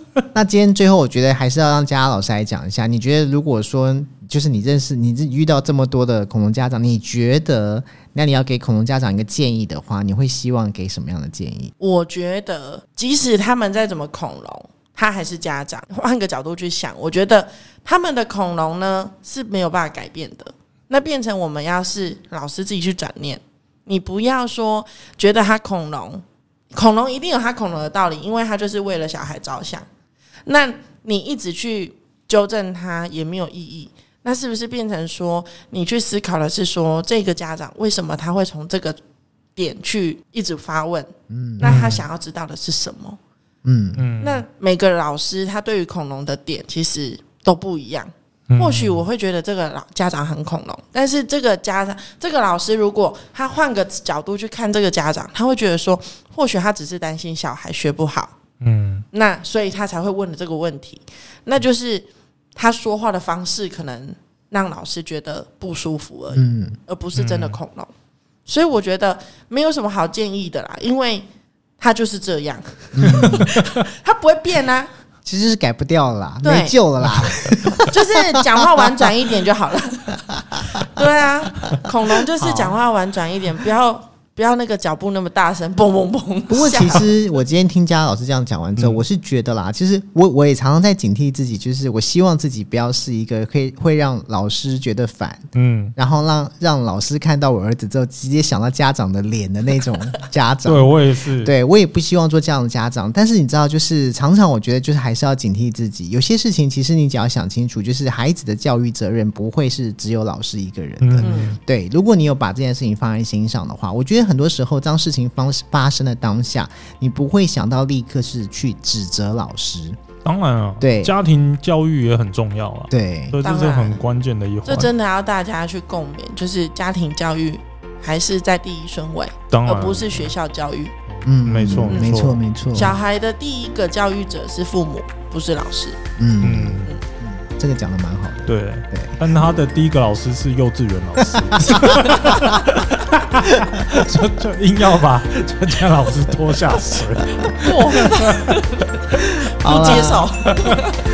那今天最后，我觉得还是要让佳佳老师来讲一下，你觉得如果说就是你认识你遇到这么多的恐龙家长，你觉得那你要给恐龙家长一个建议的话，你会希望给什么样的建议？我觉得，即使他们再怎么恐龙，他还是家长。换个角度去想，我觉得他们的恐龙呢是没有办法改变的。那变成我们要是老师自己去转念，你不要说觉得他恐龙，恐龙一定有他恐龙的道理，因为他就是为了小孩着想。那你一直去纠正他也没有意义。那是不是变成说，你去思考的是说，这个家长为什么他会从这个点去一直发问？嗯，那他想要知道的是什么？嗯，嗯，那每个老师他对于恐龙的点其实都不一样。嗯或许我会觉得这个老家长很恐龙，但是这个家长这个老师如果他换个角度去看这个家长，他会觉得说，或许他只是担心小孩学不好，嗯那所以他才会问的这个问题，那就是他说话的方式可能让老师觉得不舒服而已，嗯而不是真的恐龙。所以我觉得没有什么好建议的啦，因为他就是这样， 他不会变啊，其实是改不掉了啦，对没救了啦。就是讲话婉转一点 就好了。对啊，恐龙就是讲话婉转一点，不要不要那个脚步那么大声，嘣嘣嘣。不过其 吓到实我今天听佳老师这样讲完 之后，我是觉得啦，其实我我也常常在警惕自己，就是我希望自己不要是一个可以会让老师觉得烦，嗯，然后让让老师看到我儿子之后直接想到家长的脸的那种家长 对。我也是，对我也不希望做这样的家长，但是你知道，就是常常我觉得就是还是要警惕自己，有些事情其实你只要想清楚，就是孩子的教育责任不会是只有老师一个人的。嗯对，如果你有把这件事情放在心上的话，我觉得很多时候当事情发发生的当下，你不会想到立刻是去指责老师。当然啊，对家庭教育也很重要啊，对，所以这当是然很关键的一这环。真的要大家去共勉，就是家庭教育还是在第一顺位，当而然哦不是学校教育。嗯，没错嗯没没错错，没错。小孩的第一个教育者是父母，不是老师。嗯，嗯，这个讲的蛮好的。对对，但他的第一个老师是幼稚园老师， 就就硬要把陈家老师拖下水。 过分，好啦不接受。